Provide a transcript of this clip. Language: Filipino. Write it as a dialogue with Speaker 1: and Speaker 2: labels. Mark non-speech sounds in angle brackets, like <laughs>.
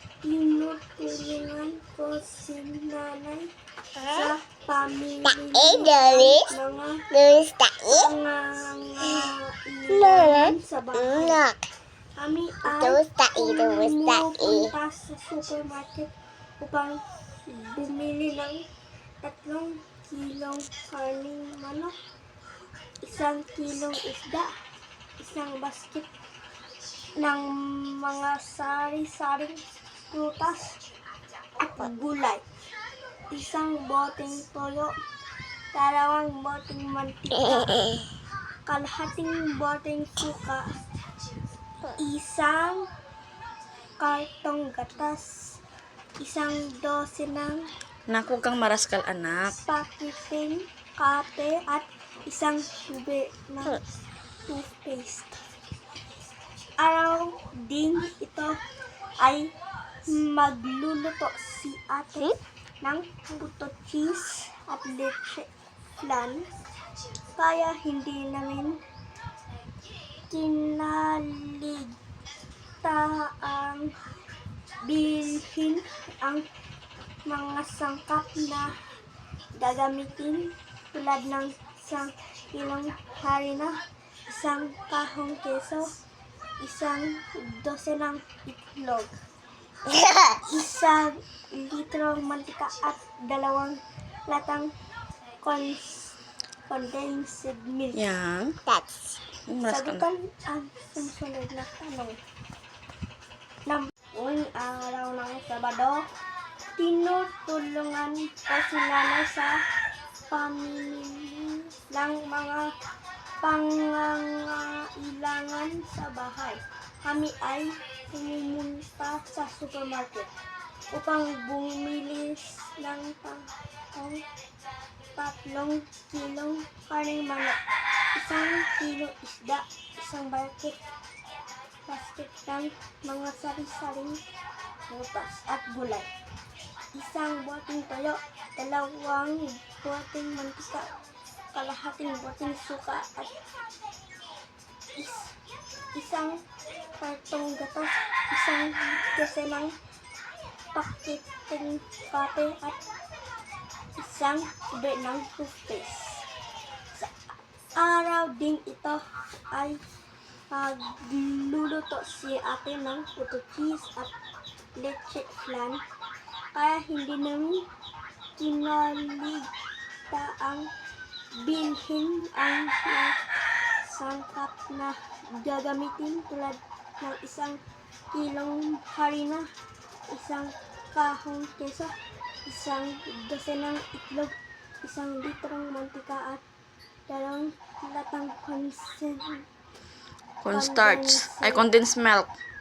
Speaker 1: tinutulungan ko si nanay sa pamilya
Speaker 2: Tae, Doris.
Speaker 1: mga pangangailangan sa bahay. Kami ay pumupunta sa supermarket upang bumili ng tatlong kilong karning manok, isang kilong isda, isang basket ng mga sari-saring prutas at gulay, isang boteng toyo, dalawang boteng mantika, kalahating boteng suka, isang kartong gatas, isang dose ng
Speaker 3: Naku kang maraskal anak.
Speaker 1: pakiting kape at isang tube ng toothpaste. Araw din ito ay magluluto si ate ng puto cheese at leche flan. Kaya hindi namin kinaligta ang bilhin ang mga sangkap na gagamitin tulad ng isang kilong harina, isang kahong keso, isang dosenang itlog, <laughs> isang litrong mantika at dalawang latang cons- condensed milk.
Speaker 3: Yang.
Speaker 2: That's.
Speaker 1: Sagutan ang susunod na tanong. Nabuong araw ng Sabado, tinutulungan ko si nanay sa pamimili ng mga pangangailangan sa bahay. Kami ay pumunta sa supermarket upang bumili ng pang tatlong kilong karning manok, isang kilo isda, isang basket, basket ng mga sari-saring butas at gulay, isang boteng toyo, dalawang boteng mantika, kalahating boteng suka at is, isang kartong gatas, isang dosenang pakiting kape at isang tube ng toothpaste. Sa araw din ito ay magluluto si ate ng puto cheese at leche flan. Kaya hindi namin kinaligta ang bilhin ang mga sangkap na gagamitin tulad ng isang kilong harina, isang kahong keso, isang dosenang itlog, isang litrong mantika at dalawang latang condensed
Speaker 3: Cornstarch. Ay, condensed milk.